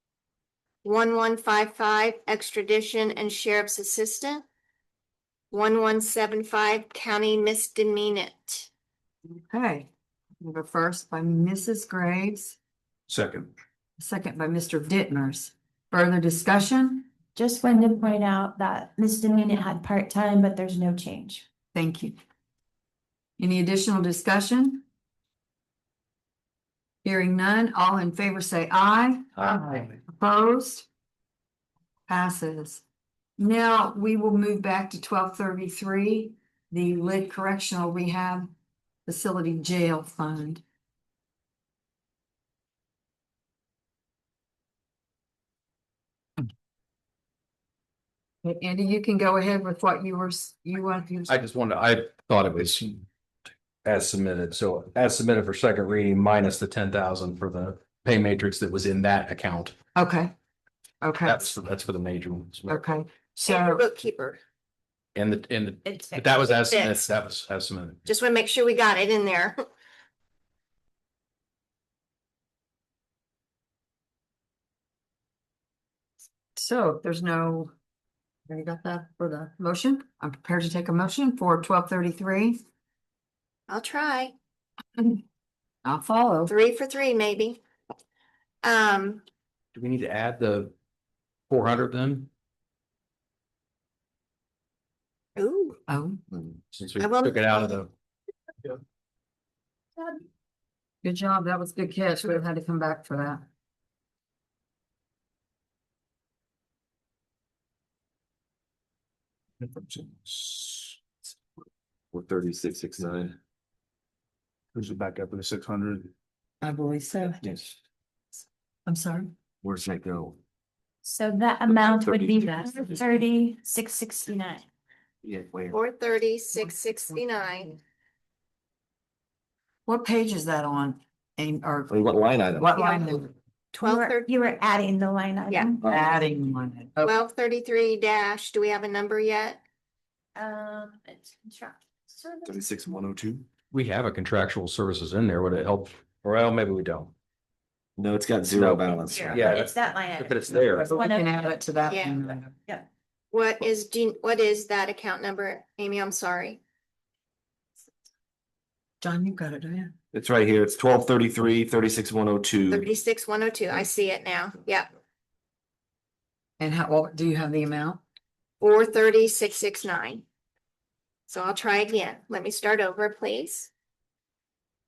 one one five five Extradition and Sheriff's Assistant, one one seven five county misdemeanant. Okay. We have a first by Mrs. Graves, Second. a second by Mr. Dittmers. Further discussion? Just wanted to point out that misdemeanant had part-time, but there's no change. Thank you. Any additional discussion? Hearing none, all in favor say aye. Opposed? Passes. Now, we will move back to twelve thirty-three, the Lid Correctional Rehab Facility Jail Fund. Andy, you can go ahead with what you were, s- you want. you- I just wanted, I thought it was as submitted, so as submitted for second reading minus the ten thousand for the pay matrix that was in that account. Okay. Okay, That's, that's for the major ones. okay, Senior so, bookkeeper. And the, and the- It's, but that was as, Fixed. that was as submitted. just want to make sure we got it in there. so if there's no. You got that for the motion? I'm prepared to take a motion for twelve thirty-three. I'll try. I'll follow. Three for three, maybe. Um, Do we need to add the four hundred then? ooh, Oh, Since we I will- took it out of the. good job. That was a good catch. We'd have had to come back for that. Four thirty-six, six nine. Who's it back up to six hundred? I believe so. Yes. I'm sorry. Where's that go? So that amount would be 36. thirty, six sixty-nine. Yeah, where? four thirty, six sixty-nine. What page is that on? And or What line item? what line number? Twelve thirty, You were adding the line item. Yeah. Adding one. Oh, twelve thirty-three dash, do we have a number yet? Um, it's contract. Thirty-six, one oh two? We have a contractual services in there, would it help? Well, maybe we don't. No, it's got zero No. balance. Yeah. Yeah. It's that line But item. it's there. But we can add it to that. Yeah. one. What is, do you- what is that account number? Amy, I'm sorry. John, you got it, do you? It's right here. It's twelve thirty-three, thirty-six, one oh two. Thirty-six, one oh two. I see it now. Yep. And how, well, do you have the amount? Four thirty, six six nine. So I'll try again. Let me start over, please.